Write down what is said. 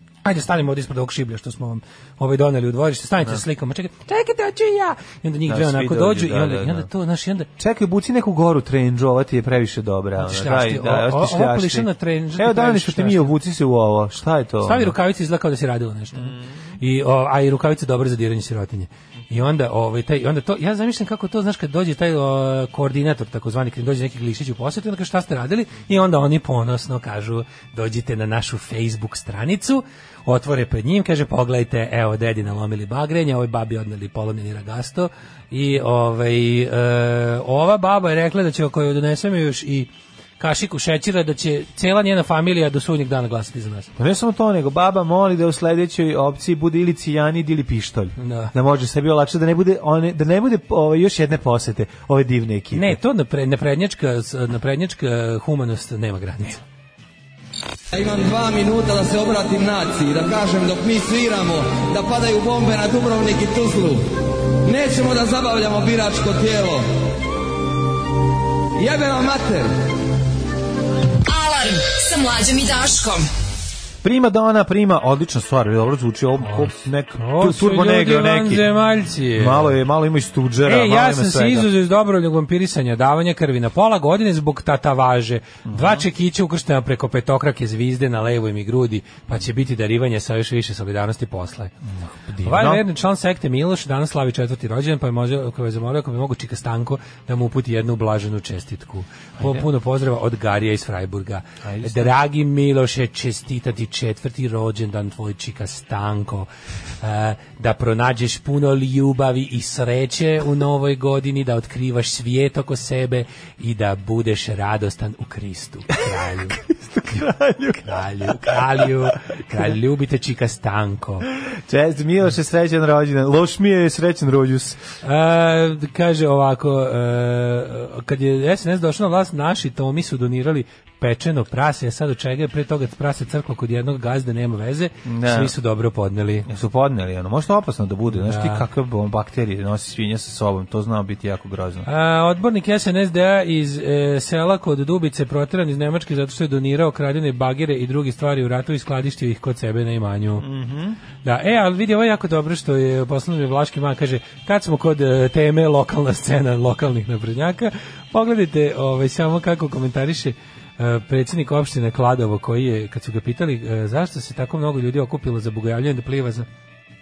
Ajde stanemo ovdje ispred ovog šiblja što smo vam ovaj doneli u dvorište. Stanite se slikamo. Čekajte, čekajte, hoću i ja. I onda njih Da, dve svi onako dođu, dođu i da, onda, da, i onda da. to, znaš, i onda Čekaj, buci neku goru trendžu, ova ti je previše dobra. ona, Šljašti, daj, daj, o- ovo ti o- ovo šljašti. plišana trendža ti Evo daj previše nešto što mi je, obuci se u ovo. Šta je to? Stavi ono? Mm. rukavice izgleda kao da se radilo nešto. ono. I o, a i rukavice dobre za diranje sirotinje. I onda ovaj taj onda to ja zamišljam kako to znaš kad dođe taj o, koordinator takozvani kad dođe neki glišić u posetu i onda kaže šta ste radili i onda oni ponosno kažu dođite na našu Facebook stranicu otvore pred njim kaže pogledajte evo dedi nalomili bagrenja ovoj babi odneli polomljeni ragasto i ovaj e, ova baba je rekla da će ako joj donesemo još i kašiku šećera da će cela njena familija do sudnjeg dana glasati za nas. Pa ne samo to, nego baba moli da u sledećoj opciji bude ili cijanid ili pištolj. Da. da može sebi olakšati da ne bude one da ne bude ove, još jedne posete ove divne ekipe. Ne, to napre, naprednjačka, s- naprednjačka humanost nema granica. Ja imam dva minuta da se obratim naciji, da kažem dok mi sviramo, da padaju bombe na Dubrovnik i Tuzlu. Nećemo da zabavljamo biračko tijelo. Jebe vam mater! Alarm sa mlađom i Daškom. Prima Dona, prima, odlična stvar, dobro zvuči ovo, ko, nek, pa, tu, turbo negro neki. E, Zemaljci. Malo je, malo ima i stuđera, E, malo ja ima sam se svega. izuzeo iz dobrovoljnog vampirisanja, davanja krvi na pola godine zbog tatavaže. Mhm. Dva čekića ukrštena preko petokrake zvizde na levoj mi grudi, pa će biti darivanje sa još više solidarnosti posle. Ovaj verni član sekte Miloš danas slavi četvrti rođendan, pa je može, ako je zamolio, ako bi mogu Čika Stanko da mu uputi jednu blaženu čestitku. Po, puno pozdrava od Garija iz Frajburga. Dragi Miloše, čestitati četvrti rođendan tvoj Čika Stanko. E, da pronađeš puno ljubavi i sreće u novoj godini, da otkrivaš svijet oko sebe i da budeš radostan u Kristu, kralju. kralju. kralju, kralju, kralju, ljubite Čika Stanko. Čest, Miloš je srećan rođendan. Loš mi je srećan rođus. E, kaže ovako, e, kad je SNS došao na vlast, naši Tomi su donirali pečeno prase, a sad od čega je pre toga prase crklo kod jednog gazde, nema veze, Ne. svi su dobro podneli. Su podneli, ono, možda opasno da bude, znaš ti kakve bo- bakterije nosi svinja sa sobom, to znao biti jako grozno. A, odbornik SNSD-a iz e, sela kod Dubice proteran iz Nemačke zato što je donirao kradene bagire i druge stvari u ratu i skladištio ih kod sebe na imanju. Da, e, ali vidi, ovo je jako dobro što je poslao mi je Vlaški man, kaže, kad smo kod e, teme lokalna scena lokalnih naprednjaka, pogledajte ovaj, samo kako komentariše e, predsjednik opštine Kladovo koji je, kad su ga pitali e, zašto se tako mnogo ljudi okupilo za bogojavljanje da pliva za